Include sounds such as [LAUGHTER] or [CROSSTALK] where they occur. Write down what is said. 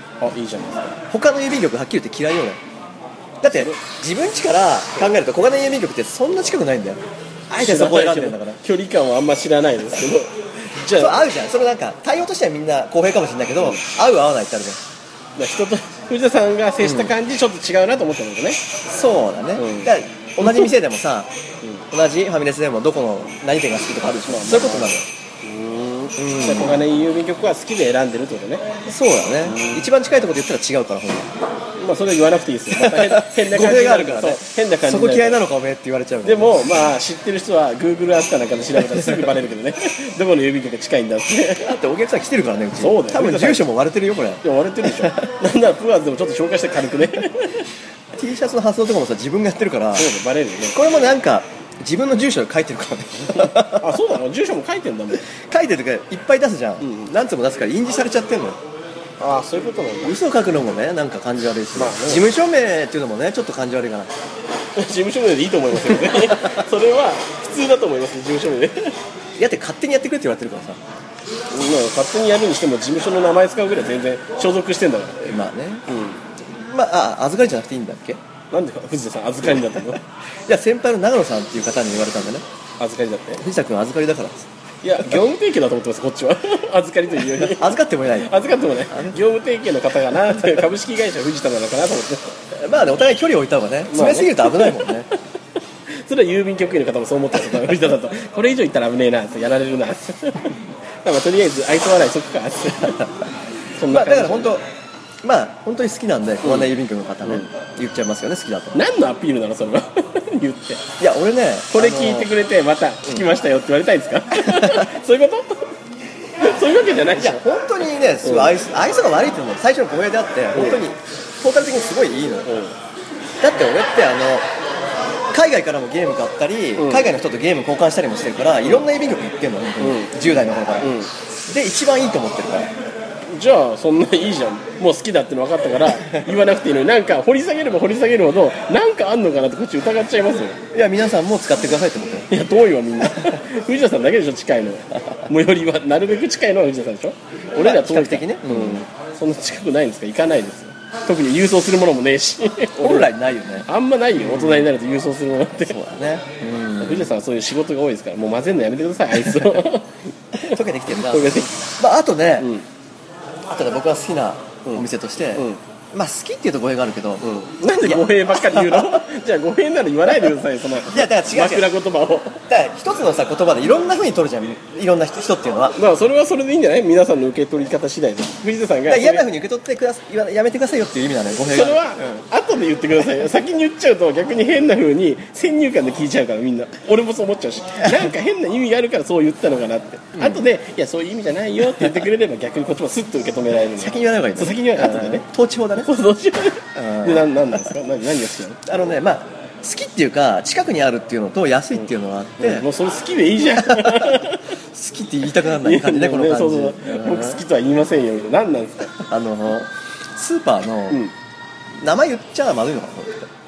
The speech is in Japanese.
あいいじゃないですか他の郵便局はっきり言って嫌いよねだって自分家から考えると小金郵便局ってそんな近くないんだよあえてそこ選んでんだから距離感はあんま知らないですけどじそうゃあ合うじゃんそれなんか対応としてはみんな公平かもしれないけど、合う合わないってあるじゃん人と藤田さんが接した感じちょっと違うなと思ったんだけどね、そうだね、うんだから同じ店でもさうん同じファミレスでもどこの何店が好きとかあるでしょまあまあそういうことなのようんじゃあ小金井郵便局は好きで選んでるってことねそうだね、一番近いところで言ったら違うからほんまあそれは言わなくていいですよまた [LAUGHS] 変変な語感じ弊にがなあるるからそねう変な感そじにこなる嫌いなのかおめえって言われちゃうででももまあ知ってる人は Google アースかなんかで調べたらすぐバレるけ [LAUGHS] どねどこの郵便局が近いんだってだってお客さん来てるからねうちそうだよ多分住所も割れてるよこれいや割れてるでしょなんならプアーズでもちょっと紹介して軽くね T シャツの発送とかもさ自分がやってるからそうだバレるよねこれもなんか自分の住所書いてるから [LAUGHS] ねあそうなの住所も書いてんだもん書いてるからいっぱい出すじゃん、うんうん何つも出すから印字されちゃってんのよああそういうことなんだ嘘書くのもねなんか感じ悪いし、まあね事務所名っていうのもねちょっと感じ悪いかな事務所名でいいと思いますけどねそれは普通だと思いますね事務所名でうんだって勝手にやってくれって言われてるからさ [LAUGHS] 勝手にやるにしても事務所の名前使うぐらい全然所属してんだかまあねらうんまああ預かりじゃなくていいんだっけなんで藤田さん預かりだったのじゃあ先輩の長野さんっていう方に言われたんだね預かりだって藤田君預かりだからっつっていや業務提携だと思ってますこっちは [LAUGHS] 預かりというより預かってもいないよ預かってもね業務提携の方かなって株式会社藤田なのかなと思ってまあねお互い距離置いた方がね詰めすぎると危ないもん [LAUGHS] ねそれは郵便局員の方もそう思ったんですよ藤田だとこれ以上言ったら危ねえなってやられるなって [LAUGHS] まあとりあえず愛想笑いそっかって [LAUGHS] そんまあだな感かじら本当まあ本当に好きなんで小金井郵便局の方ね、うん言っちゃいますよね好きだと何のアピールなのそれは [LAUGHS] 言っていや俺ねこれ聞いてくくれてまた聞きましたよって言われたいんですか [LAUGHS] そういうこと [LAUGHS] そういうわけじゃないいじゃやん本当にねすごい愛想愛想が悪いっていうのも最初の小声であって本当にトータル的にすごいいいのよだって俺ってあの海外からもゲーム買ったり、うん海外の人とゲーム交換したりもしてるから、いろんな郵便局行ってんの本当に、うん10代の頃から、うんで一番いいと思ってるからじゃあそんないいじゃんもう好きだっての分かったから言わなくていいのになんか掘り下げれば掘り下げるほどなんかあんのかなってこっち疑っちゃいますよいや皆さんも使ってくださいってこといや遠いわみん [LAUGHS] な藤田さんだけでしょ近いの最寄りはなるべく近いのは藤田さんでしょ俺ら遠いかまあら比較的ねうんそんな近くないんですか行かないですよ特に郵送するものもねえし本来ないよねあんまないよ大人になると郵送するものってそうだねうん藤田さんはそういう仕事が多いですからもう混ぜるのやめてくださいあい [LAUGHS] つをこ溶けてきてるな、れでまあ、あとね、うんあとね僕が好きなお店として、うんまあ好きっていうと語弊があるけど、なんで語弊ばっかり言う [LAUGHS] のじゃあ語弊なら言わないでくださいそのいやだから違う違う枕言葉をだから一つのさ言葉でいろんなふうに取るじゃんいろんな人人っていうのはだかまあそれはそれでいいんじゃない皆さんの受け取り方次第で藤田さんがら嫌なそふうに受け取ってくださいややめてくださいよっていう意味なのよ語弊れがあそれるは後で言ってください [LAUGHS] よ先に言っちゃうと逆に変な風に先入観で聞いちゃうからみんな俺もそう思っちゃうしなんか変な意味があるからそう言ったのかなって、後でいやそういう意味じゃないよって言ってくれれば逆にこっちもスッと受け止められるんで [LAUGHS] 先に言わない方がいいそう先に言わない後でねうん統治法だねそうどうしようんうでなんなんなんですか何何が好きなのあのねまあ好きっていうか近くにあるっていうのと安いっていうのがあって、うんも好うそれ好きでいい [LAUGHS] じゃきんって言いたくならない感じねこの感じ、 [LAUGHS] そうそう僕好きとは言いませんよみたいな何なんですかあのスーパーの、うん名前言っちゃまずいのかなこ